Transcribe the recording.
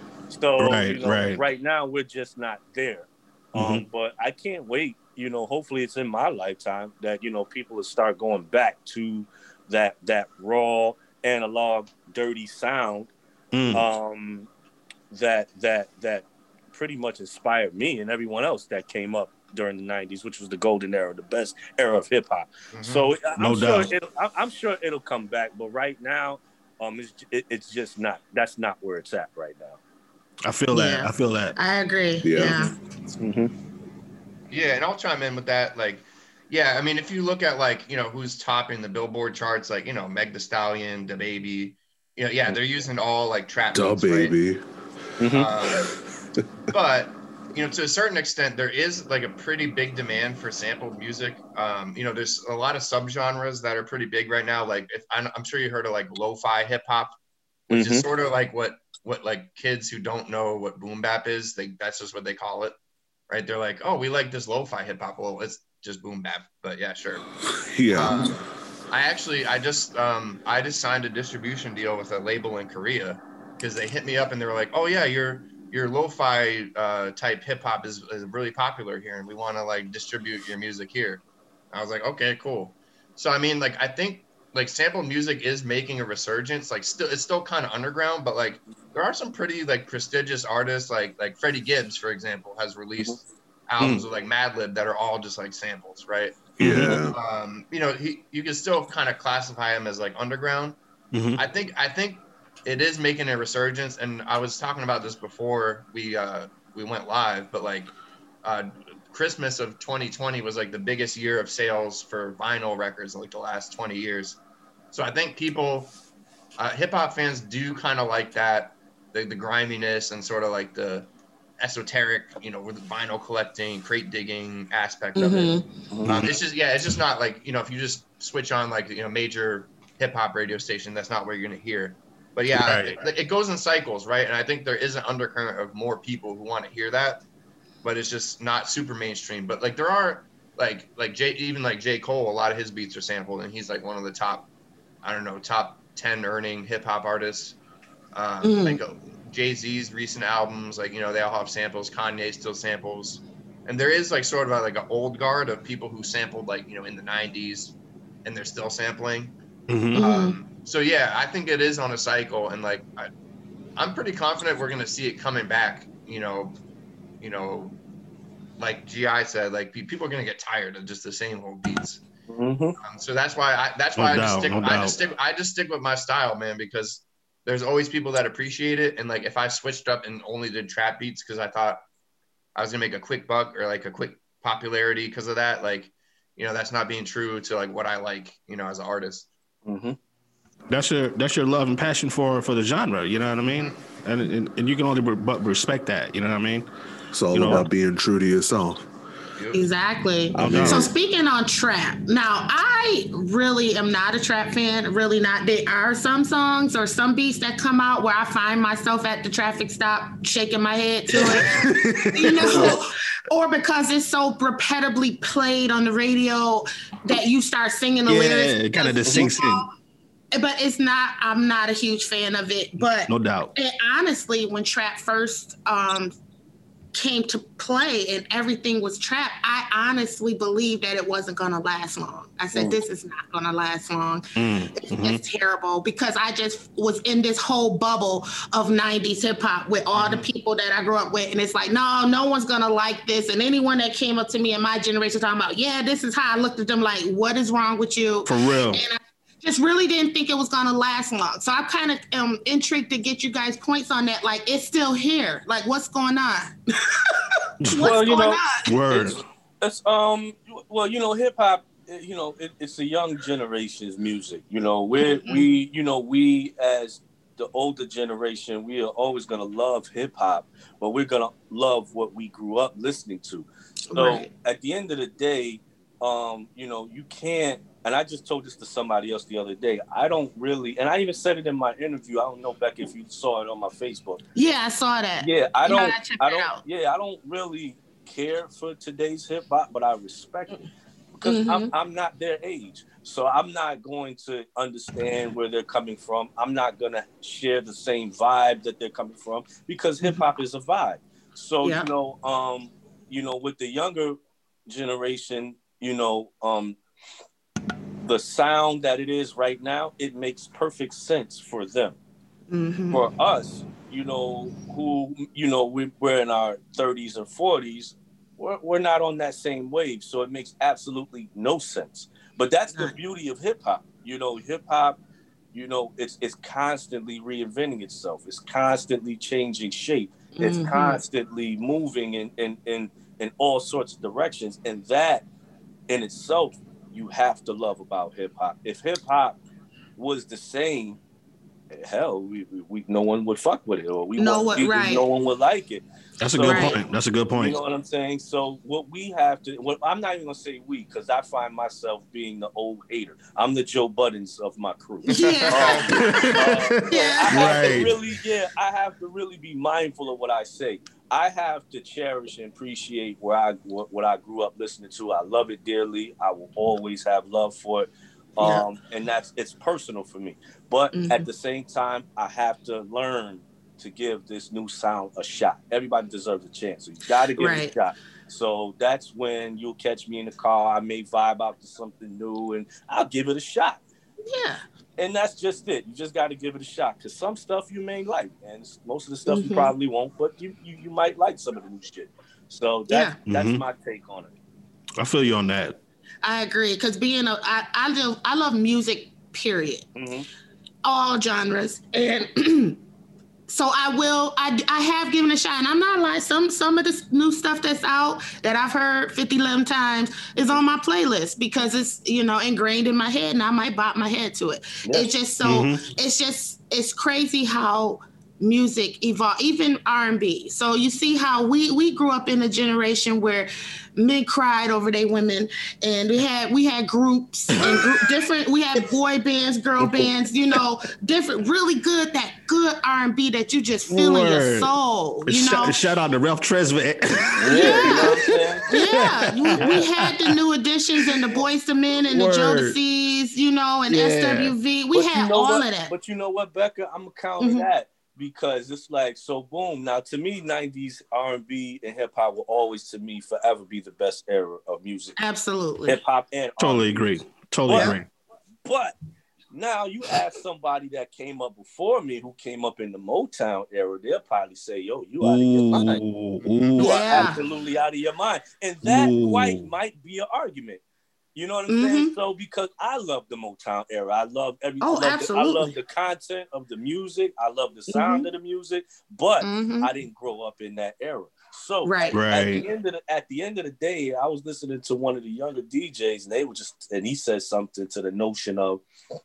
So right, you know, right. right now we're just not there. Um, mm-hmm. Um, but I can't wait. You know, hopefully it's in my lifetime that you know people will start going back to that that raw analog dirty sound mm. um, that that that pretty much inspired me and everyone else that came up during the 90s which was the golden era the best era of hip-hop mm-hmm. so I'm, no sure it'll, I'm sure it'll come back but right now um it's, it, it's just not that's not where it's at right now i feel yeah. that i feel that i agree yeah yeah. Mm-hmm. yeah and i'll chime in with that like yeah i mean if you look at like you know who's topping the billboard charts like you know Meg Thee Stallion the baby you know yeah they're using all like trap DaBaby right? mm-hmm. um, but you know, to a certain extent, there is like a pretty big demand for sampled music. Um, you know, there's a lot of subgenres that are pretty big right now. Like, if I'm, I'm sure you heard of like lo-fi hip hop, which mm-hmm. is sort of like what what like kids who don't know what boom bap is, they that's just what they call it, right? They're like, oh, we like this lo-fi hip hop. Well, it's just boom bap. But yeah, sure. Yeah. Um, I actually, I just, um, I just signed a distribution deal with a label in Korea because they hit me up and they were like, "Oh yeah, your your lo-fi uh, type hip hop is, is really popular here, and we want to like distribute your music here." I was like, "Okay, cool." So I mean, like, I think like sample music is making a resurgence. Like, still, it's still kind of underground, but like, there are some pretty like prestigious artists, like like Freddie Gibbs, for example, has released albums with like Madlib that are all just like samples, right? yeah. um, you know, he you can still kind of classify him as like underground. Mhm. I think I think it is making a resurgence, and I was talking about this before we uh, we went live, but like uh, Christmas of 2020 was like the biggest year of sales for vinyl records in like the last 20 years. So I think people, uh, hip hop fans, do kind of like that, the, the griminess and sort of like the esoteric, you know, with vinyl collecting, crate digging aspect of it. Um, it's just yeah, it's just not like you know if you just switch on like you know major hip hop radio station, that's not where you're gonna hear. But yeah, Right. it, it goes in cycles, right? And I think there is an undercurrent of more people who want to hear that, but it's just not super mainstream. But like there are like like Jay even like J Cole, a lot of his beats are sampled, and he's like one of the top, I don't know, top ten earning hip hop artists. Um, Mhm. Like Jay Z's recent albums, like you know they all have samples. Kanye still samples and there is like sort of a, like an old guard of people who sampled like you know in the 90s and they're still sampling Mhm. Mhm. um, so yeah i think it is on a cycle and like I, i'm pretty confident we're going to see it coming back you know you know like gi said like people are going to get tired of just the same old beats Mhm. um, so that's why I that's No why I doubt, just stick no I just stick I just stick with my style, man, because there's always people that appreciate it. And like if I switched up and only did trap beats because I thought I was gonna make a quick buck or like a quick popularity because of that, like you know, that's not being true to like what I like, you know, as an artist. Mhm. That's your that's your love and passion for for the genre. You know what I mean? And and, and you can only re- but respect that. You know what I mean? It's all You know- about being true to yourself. Exactly. I know. So speaking on trap, now I really am not a trap fan. Really not. There are some songs or some beats that come out where I find myself at the traffic stop shaking my head to it. you know, or because it's so repetitively played on the radio that you start singing the Yeah, lyrics. it kinda just sinks in. But it's not. I'm not a huge fan of it. But No doubt. and honestly, when trap first um, came to play and everything was trapped, I honestly believed that it wasn't going to last long. I said, Mm. this is not going to last long. Mm, It's, mhm. it's terrible because I just was in this whole bubble of 90s hip hop with all the people that I grew up with. And it's like, no, no one's going to like this. And anyone that came up to me in my generation talking about, yeah, this is how I looked at them like, what is wrong with you? For real. and I just really didn't think it was gonna last long. So I'm kind of am intrigued to get you guys points on that. Like, it's still here. Like, what's going on? what's Well, you going know, on? Word. It's, it's um well, you know, hip hop. You know, it, it's a young generation's music. You know, we Mhm. we you know we as the older generation, we are always gonna love hip hop, but we're gonna love what we grew up listening to. So Right. at the end of the day, um, you know, you can't. And I just told this to somebody else the other day. I don't really, and I even said it in my interview. I don't know, Beck, if you saw it on my Facebook. Yeah, I saw that. Yeah, I You don't. gotta I don't. out. Yeah, I don't really care for today's hip hop, but I respect it because I'm I'm not their age, so I'm not going to understand where they're coming from. I'm not gonna share the same vibe that they're coming from because hip hop is a vibe. So Yeah. you know, um, you know, with the younger generation, you know, um, the sound that it is right now, it makes perfect sense for them Mhm. for us, you know, who, you know, we, we're in our 30s and 40s, we're, we're not on that same wave. So it makes absolutely no sense. But that's the beauty of hip hop. You know, hip hop, you know, it's, it's constantly reinventing itself, it's constantly changing shape, it's Mhm. constantly moving in, in, in, in all sorts of directions. And that in itself, you have to love about hip hop. If hip hop was the same, hell, we, we, we no one would fuck with it, or we No want- one- right. no one would like it. That's a good Right. point. That's a good point. You know what I'm saying? So what we have to, what I'm not even gonna say we, because I find myself being the old hater. I'm the Joe Buddens of my crew. Yeah. Um, uh, Yeah. I have Right. to really, yeah, I have to really be mindful of what I say. I have to cherish and appreciate where I what, what I grew up listening to. I love it dearly. I will always have love for it. Yeah. Um, and that's it's personal for me. But Mhm. at the same time, I have to learn to give this new sound a shot. Everybody deserves a chance. So you gotta give it a shot. So that's when you'll catch me in the car. I may vibe out to something new and I'll give it a shot Yeah. And that's just it. You just got to give it a shot because some stuff you may like, and most of the stuff Mhm. you probably won't, but you, you you might like some of the new shit. So that's Yeah. that's Mhm. my take on it. I feel you on that. I agree. Cause being a I, I do I love music, period. Mhm. All genres. And so I will I I have given a shot. And I'm not lying. Some some of this new stuff that's out that I've heard 50 11 times is on my playlist because it's you know ingrained in my head and I might bop my head to it. Yeah. It's just so Mhm. it's just it's crazy how music evolve even r&b so you see how we we grew up in a generation where men cried over their women and we had we had groups and group, different we had boy bands girl bands you know different really good that good r&b that you just feel in your soul you know Shout, shout out to Ralph Tresvant. Yeah, you know what I'm saying? yeah, you- we had the New Editions and the Boyz II Men and the Word. Jodeci's, you know, and Yeah. SWV. We But you had know all what? of that. But you know what, Becca? I'm gonna counter Mhm. that because it's like so. Boom. Now, to me, '90s R&B and hip hop will always, to me, forever be the best era of music, Absolutely. hip hop and totally R&B. agree. Totally What? agree. But now you ask somebody that came up before me, who came up in the Motown era, they'll probably say, "Yo, you out of your mind. Ooh, You ooh. are Yeah. absolutely out of your mind," and that Ooh. quite might be an argument. You know what I'm Mm-hmm. saying? So because I love the Motown era, I love every. Oh, I love The, I love the content of the music. I love the sound of the music, but Mhm. I didn't grow up in that era. So Right. at, at the end of the at the end of the day, I was listening to one of the younger DJs, and they were just and he said something to the notion of